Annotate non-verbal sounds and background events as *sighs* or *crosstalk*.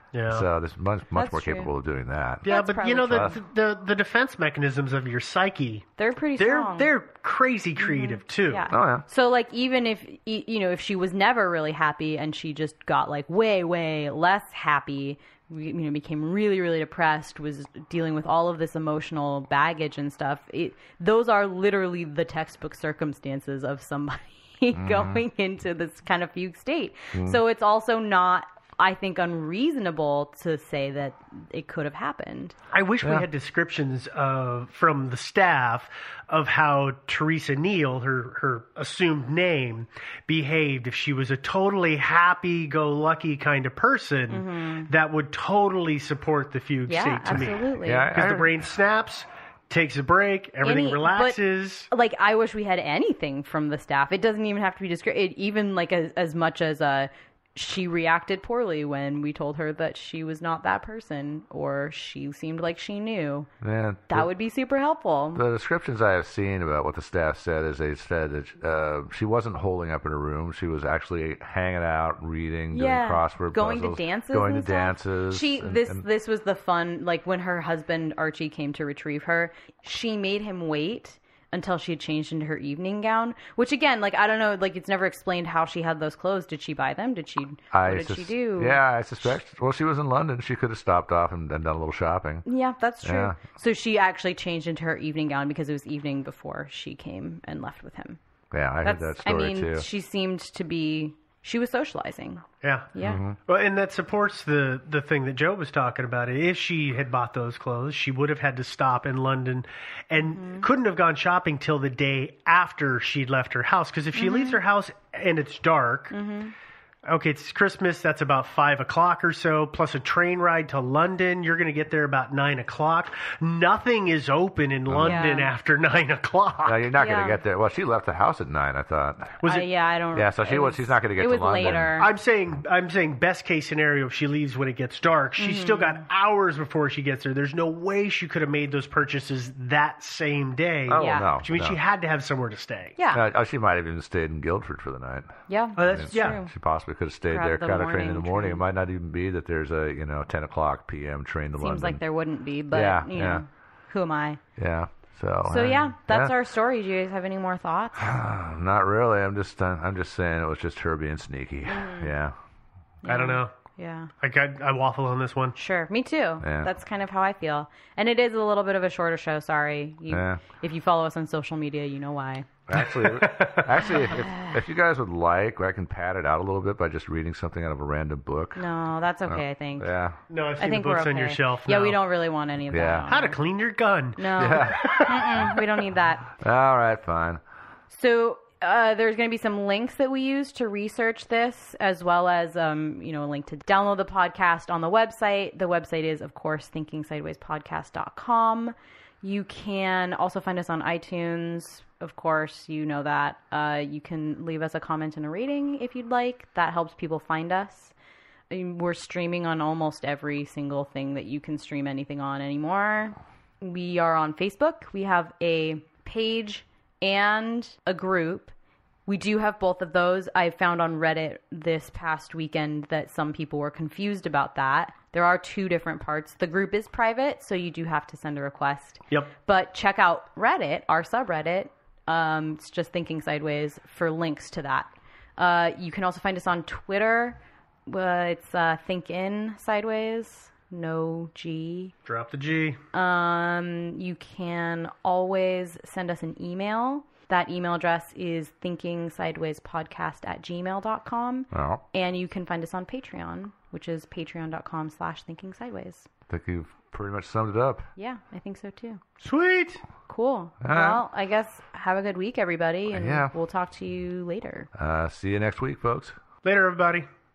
Yeah. So this mind's much That's more true. capable of doing that. yeah, That's but you know probably the, the the defense mechanisms of your psyche. they're pretty They're strong. Mm-hmm. they're crazy creative too. Yeah. Oh, yeah. So like even if y- you know if she was never really happy and she just got like way way less happy, you know became really really depressed, was dealing with all of this emotional baggage and stuff. It, those are literally the textbook circumstances of somebody *laughs* going into this kind of fugue state. So it's also not I think unreasonable to say that it could have happened. I wish we had descriptions of from the staff of how Teresa Neal, her her assumed name, behaved if she was a totally happy-go-lucky kind of person that would totally support the fugue Mm-hmm. Yeah, state to me. absolutely. Yeah, I- Because the brain snaps, takes a break, everything Any- but- relaxes. like I wish we had anything from the staff. It doesn't even have to be descriptive. Even like as, as much as uh, she reacted poorly when we told her that she was not that person, or she seemed like she knew. Man, That would be super helpful. The descriptions I have seen about what the staff said is they said that uh, she wasn't holding up in her room. She was actually hanging out, reading, doing crossword going puzzles, to dances, going to and stuff. dances. She and- this and- this was the fun. Like when her husband Archie came to retrieve her, she made him wait until she had changed into her evening gown. Which again, like I don't know, like it's never explained how she had those clothes. Did she buy them? Did she? I what did she sus- do? Yeah, I suspect. Well, she was in London. She could have stopped off and, and done a little shopping. Yeah, that's true. Yeah. So she actually changed into her evening gown because it was evening before she came and left with him. Yeah, I That's, heard that story I mean, too. she seemed to be she was socializing. Yeah. Yeah. Well, and that supports the the thing that Joe was talking about. If she had bought those clothes, she would have had to stop in London and Mm-hmm. couldn't have gone shopping till the day after she'd left her house. Because if she Mm-hmm. leaves her house and it's dark, okay, it's Christmas. That's about five o'clock or so, plus a train ride to London. You're going to get there about nine o'clock. Nothing is open in London Yeah. after *laughs* nine o'clock. No, you're not going Yeah. to get there. Well, she left the house at nine. I thought. Was I- it- yeah, I don't. Yeah, so she Oh, it was- she's not gonna get It to was London. later. I'm saying I'm saying best case scenario if she leaves when it gets dark, she's Mm-hmm. still got hours before she gets there. There's no way she could have made those purchases that same day. Oh Yeah. no! I mean no. she had to have somewhere to stay. yeah, Uh, oh, she might have even stayed in Guildford for the night. yeah. Oh, that's, yeah. She possibly could have stayed Grab there, the caught a train in the morning morning. It train. might not even be that there's a you know ten o'clock p.m. train to Seems London. like there wouldn't be, but Yeah, you know, yeah. who am I? Yeah. So. So uh, yeah, that's our story. Do you guys have any more thoughts? *sighs* Not really. I'm just. Uh, I'm just saying it was just her being sneaky. Yeah. I don't know. Yeah. I got I waffle on this one. Sure, me too. Yeah. That's kind of how I feel, and it is a little bit of a shorter show. Sorry, you, Yeah. if you follow us on social media, you know why. Actually, actually, if, if you guys would like, I can pad it out a little bit by just reading something out of a random book. No, that's okay. I think. Oh, Yeah. No, I've I seen think the we're books okay. on your shelf. Yeah, now. we don't really want any of Yeah. that. How *laughs* to clean your gun. No, Mm-mm, we don't need that. All right. Fine. So Uh, there's going to be some links that we use to research this, as well as um, you know a link to download the podcast on the website. The website is, of course, thinkingsidewayspodcast.com. You can also find us on iTunes. Of course, you know that. Uh, you can leave us a comment and a rating if you'd like. That helps people find us. I mean, We're streaming on almost every single thing that you can stream anything on anymore. We are on Facebook. We have a page and a group. We do have both of those. I found on Reddit this past weekend that some people were confused about that. There are two different parts. The group is private, so you do have to send a request. Yep. But check out Reddit, our subreddit. Um, it's just Thinking Sideways for links to that. Uh, you can also find us on Twitter. Uh, it's uh, Think In Sideways, no G. Drop the G. Um, you can always send us an email. That email address is thinkingsidewayspodcast at gmail.com. Well, And you can find us on Patreon, which is patreon.com slash thinking sideways. I think you've pretty much summed it up. Yeah, I think so too. Sweet. Cool. All right. well, I guess have a good week, everybody, and Yeah. we'll talk to you later. Uh, see you next week, folks. Later, everybody.